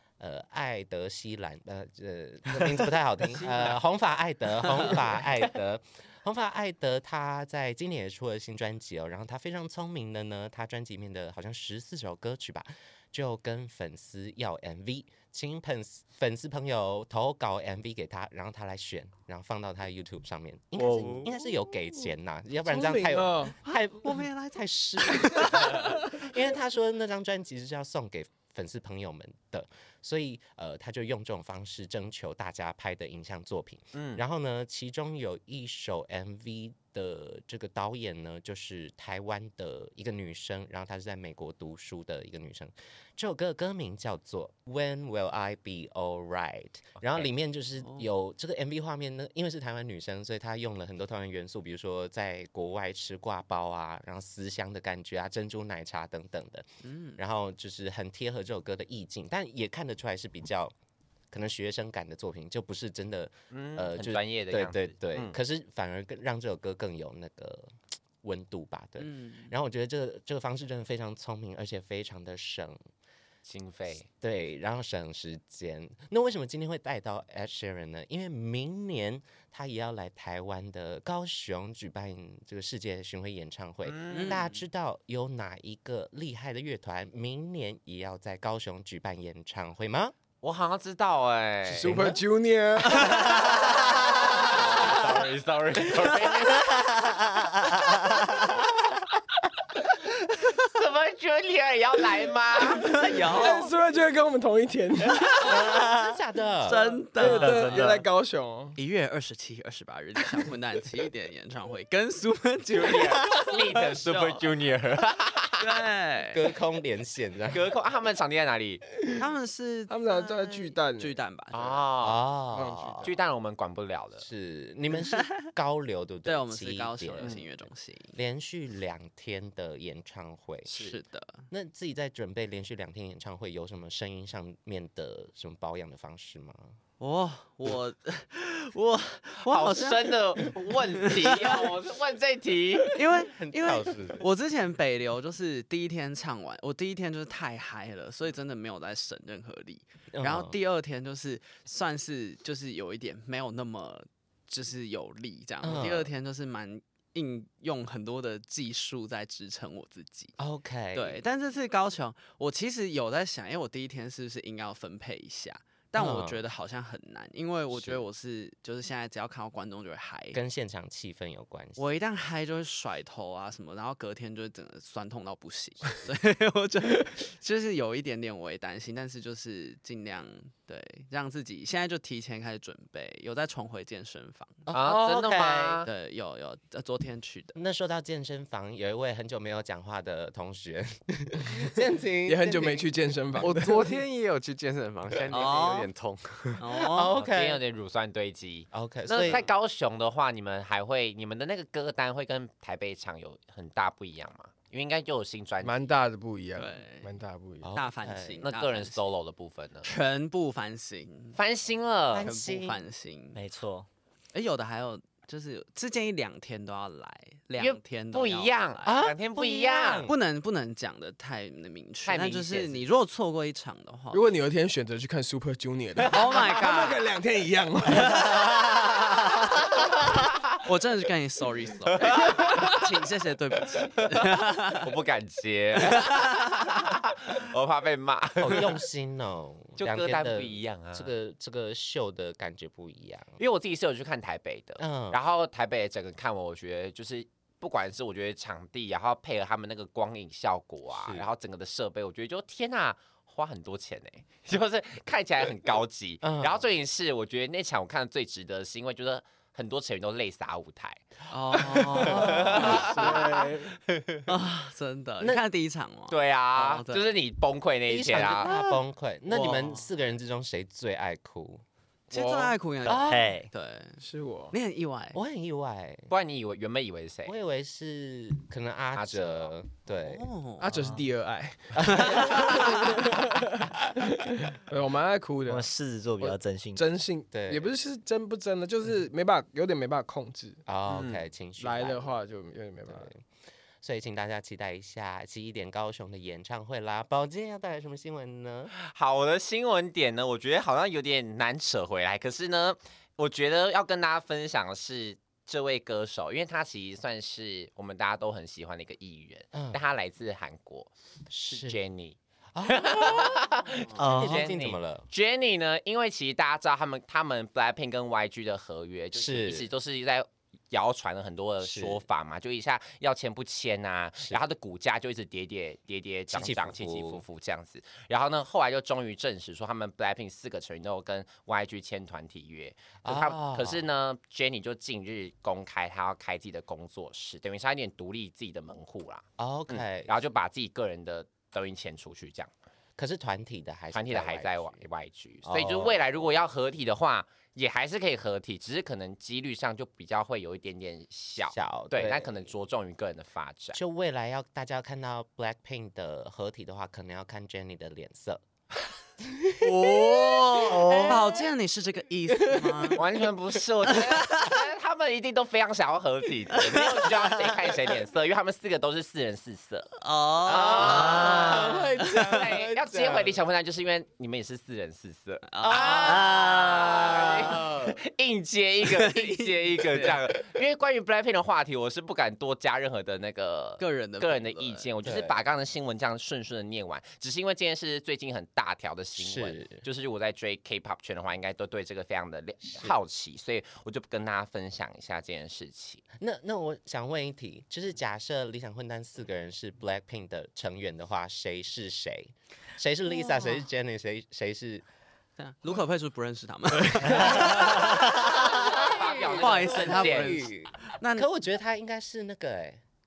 呃，艾德希兰，呃，这、这名字不太好听，呃，红发艾德，红发艾德。红发艾德他在今年也出了新专辑哦，然后他非常聪明的呢，他专辑里面的好像十四首歌曲吧，就跟粉丝要 MV，请粉丝粉丝朋友投稿 MV 给他，然后他来选，然后放到他的 YouTube 上面，应该是、应该是有给钱呐、要不然这样太有、哦， 太我们也来太失礼， 因为他说那张专辑是要送给粉丝朋友们的，所以呃，他就用这种方式征求大家拍的影像作品。嗯然后呢，其中有一首 MV 的的这个导演呢，就是台湾的一个女生，然后她是在美国读书的一个女生。这首歌的歌名叫做《When Will I Be Alright》，然后里面就是哦有这个 MV 画面呢，因为是台湾女生，所以她用了很多台湾元素，比如说在国外吃挂包啊，然后思乡的感觉啊，珍珠奶茶等等的，嗯，然后就是很贴合这首歌的意境，但也看得出来是比较。可能学生感的作品就不是真的，呃，嗯很就是专业的对样对子对，嗯可是反而更让这首歌更有那个温度吧，对。嗯，然后我觉得这个这个方式真的非常聪明，而且非常的省经费对，然后省时间。那为什么今天会带到 Ed Sheeran 呢？因为明年他也要来台湾的高雄举办这个世界巡回演唱会。嗯嗯大家知道有哪一个厉害的乐团明年也要在高雄举办演唱会吗？我好像知道哎、 Super Junior， sorry sorry sorry，什么 Junior 也要来吗？ 但是 Super Junior 跟我们同一天，真的假 的？真对的。对，又在高雄哦。一月二十七、二十八日，小混蛋奇一点演唱会跟 Super Junior 你的 Super Junior 对，隔空连线这样。隔空、啊，他们场地在哪里？他们是他们俩在巨蛋呢巨蛋吧？啊，哦，哦，巨蛋我们管不了了。是你们是高流对不对？对，我们是起高嗯雄点流行音乐中心。连续两天的演唱会，是的，那自己在准备连续两天演唱会，有什么声音上面的什么保养的方式吗？哦，我我我好好像深的问 题哦，我是问这题。因为因为倒是我之前北流就是第一天唱完，我第一天就是太嗨了，所以真的没有在省任何力。然后嗯第二天就是算是就是有一点没有那么就是有力这样，我第嗯二天就是蛮应用很多的技术在支撑我自己。嗯 OK，对，，但这次高雄，我其实有在想，因为我第一天是不是应该要分配一下？但我嗯觉得好像很难，因为我觉是得我是就是现在只要看到观众就会嗨，跟现场气氛有关系。我一旦嗨就会甩头啊什么，然后隔天就会整个酸痛到不行，所以我觉得就是有一点点我也担心，但是就是尽量对让自己现在就提前开始准备，有在重回健身房，啊，真的吗？对，有有，呃昨天去 的，那说到健身房，有一位很久没有讲话的同学，建廷也很久建没廷去健身房。我昨天也有去健身房，现在脸有点痛。哦，今天有，OK 点乳酸堆积。 OK，所那以在高雄的话，你们还会你们的那个歌单会跟台北场有很大不一样吗？因为应该就有新专 辑。蛮大的不一样，对哦蛮大的不一样。大反省，那大个人反省 solo 的部分呢？全部翻新，翻新了翻，全部新翻新，没错，哎，有的还有就是是建议两天都要来，为两天都不要一样来啊，两天不一样。不能不能讲的太明确，太那明就显是是你如果错过一场的话，如果你有一天选择去看 Super Junior 的，Oh my 两天一样哦。 God，我真的是跟你 sorry sorry，请谢谢对不起，我不敢 接，我怕被骂。好用心哦，就两歌天单的不一样啊这个这个秀的感觉不一样。因为我自己是有去看台北的，嗯然后台北整个看完，我觉得就是不管是我觉得场地，然后配合他们那个光影效果啊，是然后整个的设备，我觉得就天呐，花很多钱 哎、就是看起来很高级。嗯然后最近是我觉得那场我看的最值得，是因为觉得很多成员都泪洒舞台，哦， 啊，真的，你那看第一场吗？，对啊，哦对就是你崩溃那第一一天场就啊。大崩溃。那你哇们四个人之中谁最爱哭？其实最爱哭应该哦是 嘿，对，是我，你很意哎外，我很意外，不然你以为原本以为是谁我？以为是可能阿阿哲，对，哦，阿哲啊是第二爱。对，我蛮爱哭我的们，狮子座比较真性真性对也不是是真不真的，就是没办法，有点没办法控制。哦嗯 OK 情绪来的了话就有点没办法。对，所以请大家期待一下七一点高雄的演唱会啦。宝剑要带来什么新闻呢？好，我的新闻点呢，我觉得好像有点难扯回来，可是呢，我觉得要跟大家分享的是这位歌手，因为他其实算是我们大家都很喜欢的一个艺人，嗯但他来自韩国，是是 Jenny。嗯哦你最近怎么了？ Jenny 呢，因为其实大家知道他们他们 Blackpink 跟 YG 的合约就是是一直都是在谣传了很多的是说法嘛，就一下要签不签啊，然后它的股价就一直跌跌跌跌涨起涨伏起起伏伏伏这样子。然后呢，后来就终于证实说，他们 BLACKPINK 四个成员都有跟 YG 签团体约。可是他、啊可是呢，Jennie 就近日公开她要开自己的工作室，等于是她有点独立自己的门户啦。 OK，、然后就把自己个人的抖音钱出去，这样可是团体的还是团体的还在哦 Y 玩， Y G，所以就是未来如果要合体的话，也还是可以合体，只是可能几率上就比较会有一点点小。小对，那可能着重于个人的发展。就未来要大家要看到 Blackpink 的合体的话，可能要看 Jennie 的脸色。哦，宝剑，你是这个意思 吗？完全不是，我觉得我觉得他们一定都非常想要合体的，没有需要谁看谁脸色，因为他们四个都是四人四色哦啊。对，要接回理想混蛋，就是因为你们也是四人四色，哦啊！硬接 一个，硬接一个这样。因为关于 Blackpink 的话题，我是不敢多加任何的那个个人的个人的评论意见，我就是把刚刚的新闻这样顺顺的念完。只是因为这件事是最近很大条的新闻是，就是我在追 K-pop 圈的话，应该都对这个非常的了好奇，所以我就跟大家分享一下这件事情。那那我想问一题，就是假设理想混蛋四个人是 Blackpink 的成员的话，谁是谁？谁是 Lisa？谁是 Jennie？谁谁是？对啊卢可佩是不认识 他们，发表不好意思他不认对识那可我觉得他应该是那个哎、